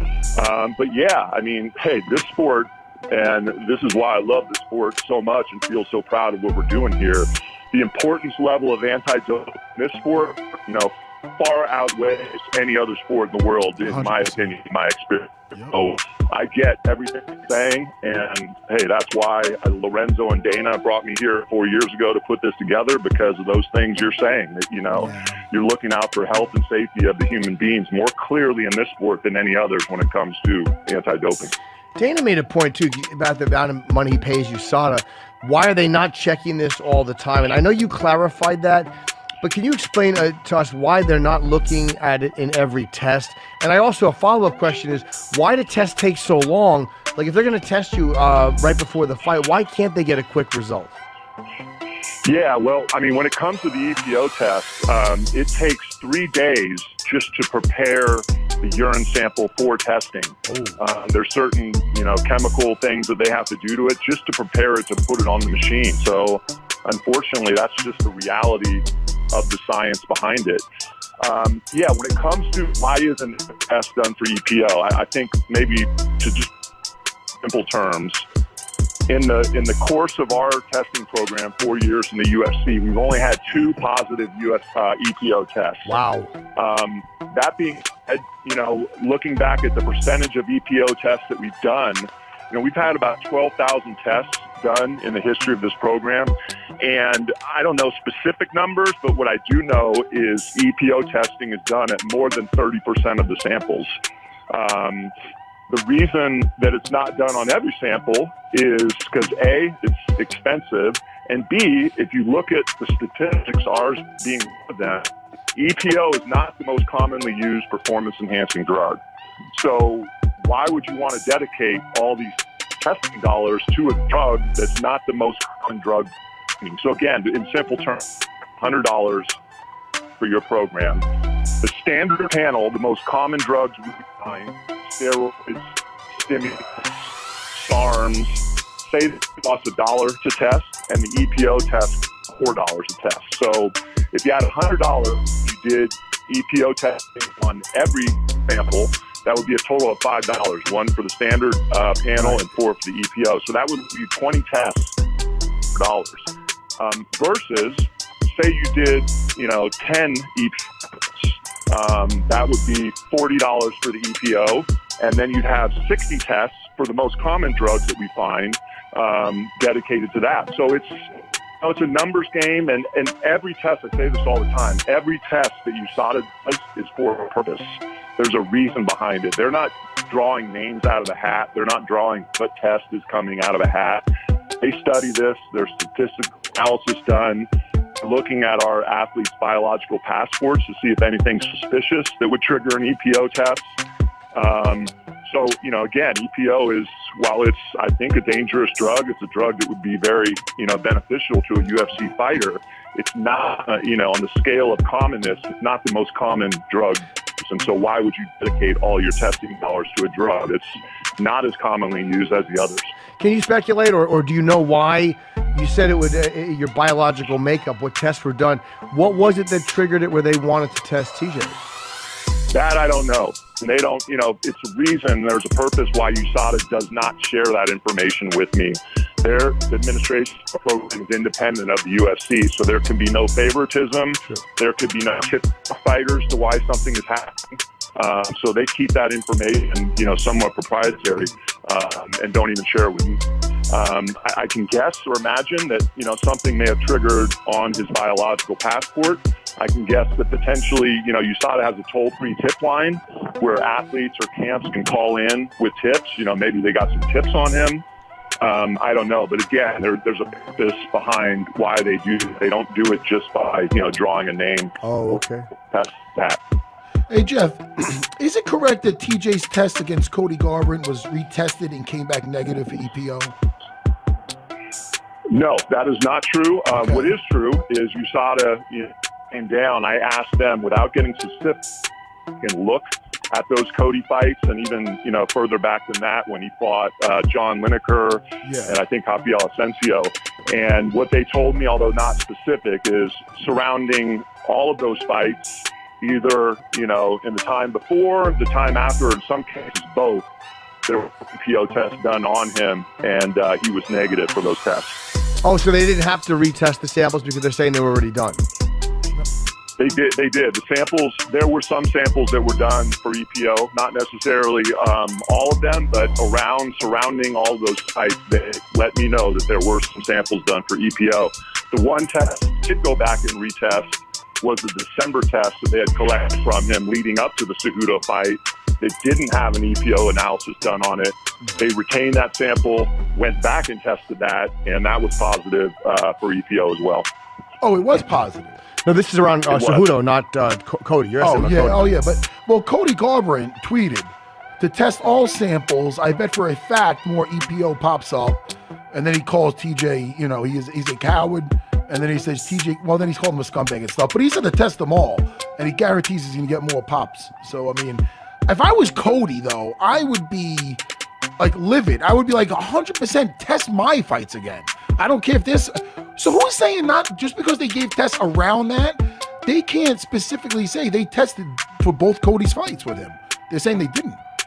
Um, but yeah, I mean, hey, this sport, and this is why I love this sport so much and feel so proud of what we're doing here. The importance level of anti-doping in this sport, you know, far outweighs any other sport in the world, in my 100%. opinion, in my experience. So I get everything you're saying, and hey, that's why uh, Lorenzo and Dana brought me here four years ago to put this together because of those things you're saying. That you know, you're looking out for health and safety of the human beings more clearly in this sport than any others when it comes to anti-doping. Dana made a point too about the amount of money he pays USADA. Why are they not checking this all the time? And I know you clarified that, but can you explain uh, to us why they're not looking at it in every test? And I also a follow up question is why do tests take so long? Like if they're going to test you uh, right before the fight, why can't they get a quick result? Yeah, well, I mean, when it comes to the EPO test, um, it takes three days just to prepare the urine sample for testing. Uh, there's certain, you know, chemical things that they have to do to it just to prepare it to put it on the machine. So, unfortunately, that's just the reality of the science behind it. Um, yeah, when it comes to why isn't a test done for EPO, I, I think maybe to just simple terms, in the in the course of our testing program, four years in the UFC, we've only had two positive US uh, EPO tests. Wow. Um, that being said, you know, looking back at the percentage of EPO tests that we've done, you know, we've had about 12,000 tests done in the history of this program. And I don't know specific numbers, but what I do know is EPO testing is done at more than 30% of the samples. Um, the reason that it's not done on every sample is because A, it's expensive, and B, if you look at the statistics, ours being one of them, EPO is not the most commonly used performance enhancing drug. So why would you want to dedicate all these testing dollars to a drug that's not the most common drug? So again, in simple terms, hundred dollars for your program. The standard panel, the most common drugs we find, steroids, stimulants, SARMs, say it costs a dollar to test, and the EPO test four dollars a test. So if you had a hundred dollars, you did EPO testing on every sample. that would be a total of five dollars, one for the standard uh, panel and four for the EPO. So that would be 20 tests dollars. Um, versus, say you did, you know, 10 EPOs, um, that would be $40 for the EPO, and then you'd have 60 tests for the most common drugs that we find um, dedicated to that. So it's you know, it's a numbers game, and, and every test, I say this all the time, every test that USADA does is for a purpose. There's a reason behind it. They're not drawing names out of the hat. They're not drawing what test is coming out of a hat. They study this. There's statistical analysis done, looking at our athletes' biological passports to see if anything's suspicious that would trigger an EPO test. Um, so, you know, again, EPO is, while it's, I think, a dangerous drug, it's a drug that would be very, you know, beneficial to a UFC fighter. It's not, uh, you know, on the scale of commonness, it's not the most common drug. And so, why would you dedicate all your testing dollars to a drug that's not as commonly used as the others? Can you speculate, or, or do you know why you said it would uh, your biological makeup? What tests were done? What was it that triggered it where they wanted to test TJ? That I don't know. And they don't, you know, it's a reason, there's a purpose why USADA does not share that information with me. Their administration program is independent of the UFC, so there can be no favoritism. Sure. There could be no tip fighters to why something is happening. Um, so they keep that information, you know, somewhat proprietary um, and don't even share it with me. Um, I, I, can guess or imagine that you know something may have triggered on his biological passport. I can guess that potentially, you know, USADA has a toll-free tip line where athletes or camps can call in with tips. You know, maybe they got some tips on him. Um, I don't know, but again, there, there's a purpose behind why they do. They don't do it just by you know drawing a name. Oh, okay. That's that. Hey Jeff, is it correct that TJ's test against Cody Garbrandt was retested and came back negative for EPO? No, that is not true. Uh, okay. What is true is USADA you know, came down. I asked them without getting specific and look at those Cody fights, and even you know further back than that when he fought uh, John Lineker yeah. and I think Rafael Assunção. And what they told me, although not specific, is surrounding all of those fights, either you know in the time before, the time after, in some cases both. There were EPO tests done on him, and uh, he was negative for those tests. Oh, so they didn't have to retest the samples because they're saying they were already done. They did. They did. The samples. There were some samples that were done for EPO, not necessarily um, all of them, but around surrounding all those sites. They let me know that there were some samples done for EPO. The one test did go back and retest was the December test that they had collected from him leading up to the Cejudo fight. They didn't have an EPO analysis done on it. They retained that sample, went back and tested that, and that was positive uh, for EPO as well. Oh, it was positive. No, this is around uh, Cejudo, not uh, Cody. You're oh yeah, Cody. oh yeah. But well, Cody Garbrandt tweeted to test all samples. I bet for a fact more EPO pops up, and then he calls TJ. You know, he is he's a coward. And then he says TJ. Well, then he's called him a scumbag and stuff. But he said to test them all, and he guarantees he's gonna get more pops. So I mean, if I was Cody though, I would be like livid. I would be like 100% test my fights again. I don't care if this. So who's saying not just because they gave tests around that, they can't specifically say they tested for both Cody's fights with him. They're saying they didn't.